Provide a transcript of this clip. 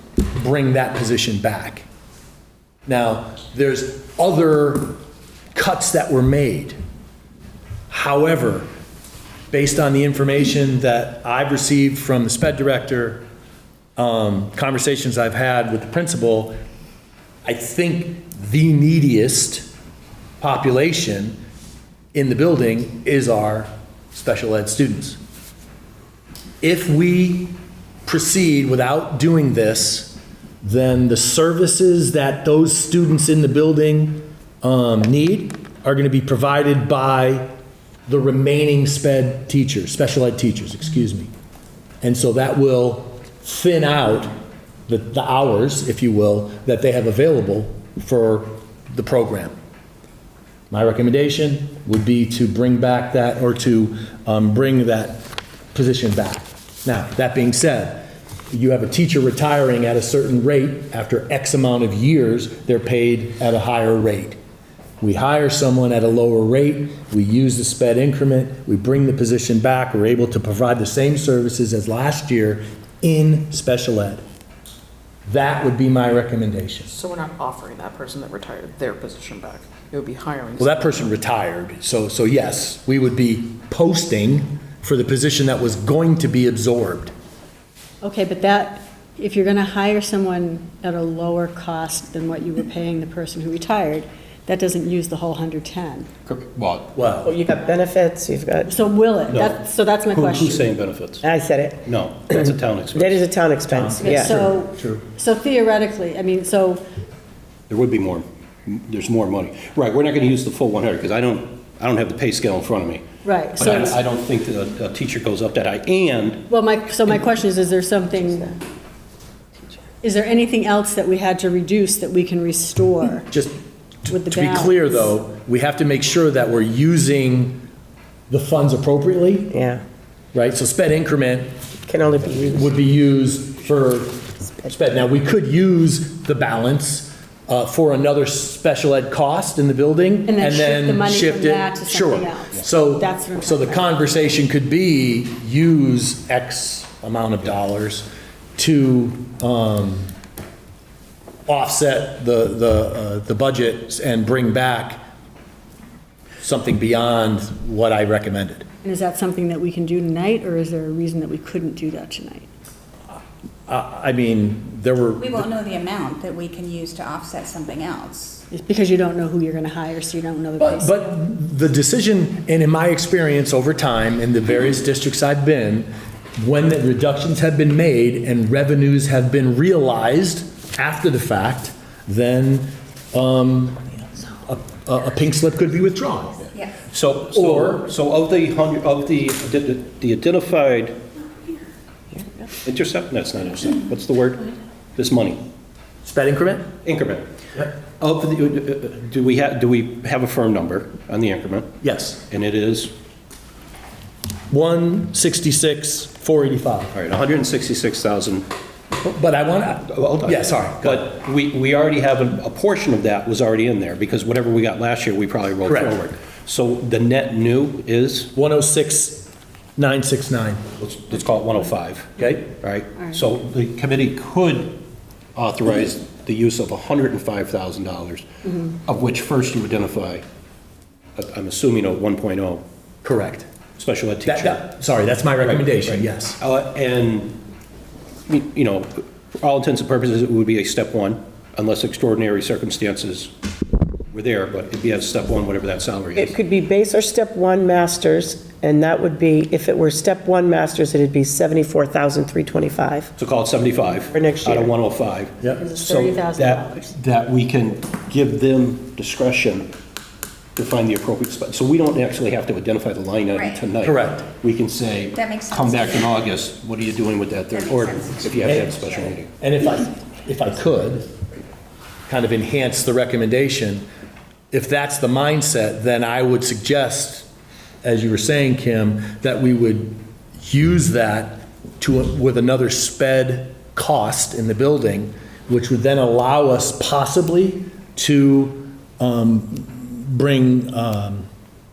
bring that position back. Now, there's other cuts that were made. However, based on the information that I've received from the sped director, um, conversations I've had with the principal, I think the neediest population in the building is our special ed students. If we proceed without doing this, then the services that those students in the building um, need are going to be provided by the remaining sped teachers, special ed teachers, excuse me. And so that will thin out the, the hours, if you will, that they have available for the program. My recommendation would be to bring back that, or to um, bring that position back. Now, that being said, you have a teacher retiring at a certain rate, after X amount of years, they're paid at a higher rate. We hire someone at a lower rate, we use the sped increment, we bring the position back, we're able to provide the same services as last year in special ed. That would be my recommendation. So we're not offering that person that retired their position back. It would be hiring. Well, that person retired, so, so yes, we would be posting for the position that was going to be absorbed. Okay, but that, if you're going to hire someone at a lower cost than what you were paying the person who retired, that doesn't use the whole 110. Well, Well, Well, you've Oh, got benefits, you've got, So will it? That- So that's my who- question. who's saying benefits? I said it, No, that's a town expense. that is a town expense, Okay, yeah. So, so theoretically, I mean, so, There would be more, there's more money. Right, we're not going to use the full 100, because I don't, I don't have the pay scale in front of me. right, But I I so, don't think that a- a teacher goes up that high. And well, my, so my question is, is there something, is there anything else that we had to reduce that we can restore? just to With the to be clear, balance. though, we have to make sure that we're using the funds appropriately, Yeah, right? So sped increment can only be used. would be used for sped. Now, we could use the balance uh, for another special ed cost in the building. And then shift the money from shift it- that to something else. Sure. So, That's what I'm so the talking about. conversation could be, use X amount of dollars to um, offset the, the, uh, the budgets and bring back something beyond what I recommended. And is that something that we can do tonight, or is there a reason that we couldn't do that tonight? I I mean, there were. We won't know the amount that we can use to offset something else. It's because you don't know who you're going to hire, so you don't know the But, price. but the decision, and in my experience over time, in the various districts I've been, when the reductions have been made and revenues have been realized after the fact, then um, a, a a pink slip could be withdrawn. Yeah. so, Or- so, so of the 100, of the, the identified intercept, that's not intercept, what's the word? This money, Sped increment? increment. Of, the- uh, do we have, do we have a firm number on the increment? Yes. And it is? 166, 485. All right, 166,000. But I want, Well, hold to. on. yeah, sorry. go ahead. Oh, But we, we already have, a a portion of that was already in there, because whatever we got last year, we probably rolled Correct. forward. So the net new is, 106, 969, let's let's call it 105, okay? all right? So the committee could authorize the use of $105,000, of which first you identify, I- I'm assuming a 1.0 Correct. special ed That- teacher. that- Sorry, that's my recommendation, yes. Uh, And, y- you know, for all intents and purposes, it would be a step one, unless extraordinary circumstances were there, but it'd be a step one, whatever that salary It is. could be base or step one masters, and that would be, if it were step one masters, it'd be 74,325. So call it 75. For next Out year. of 105. Yep. It's So $30,000. that- That we can give them discretion to find the appropriate spot. So we don't actually have to identify the line item Right. tonight. Correct. We can say. That makes sense. Come back in August, what are you doing with that? That third makes Or sense. if you have to have a special meeting. And if I, if I could, kind of enhance the recommendation, if that's the mindset, then I would suggest, as you were saying, Kim, that we would use that to, with another sped cost in the building, which would then allow us possibly to um, bring um,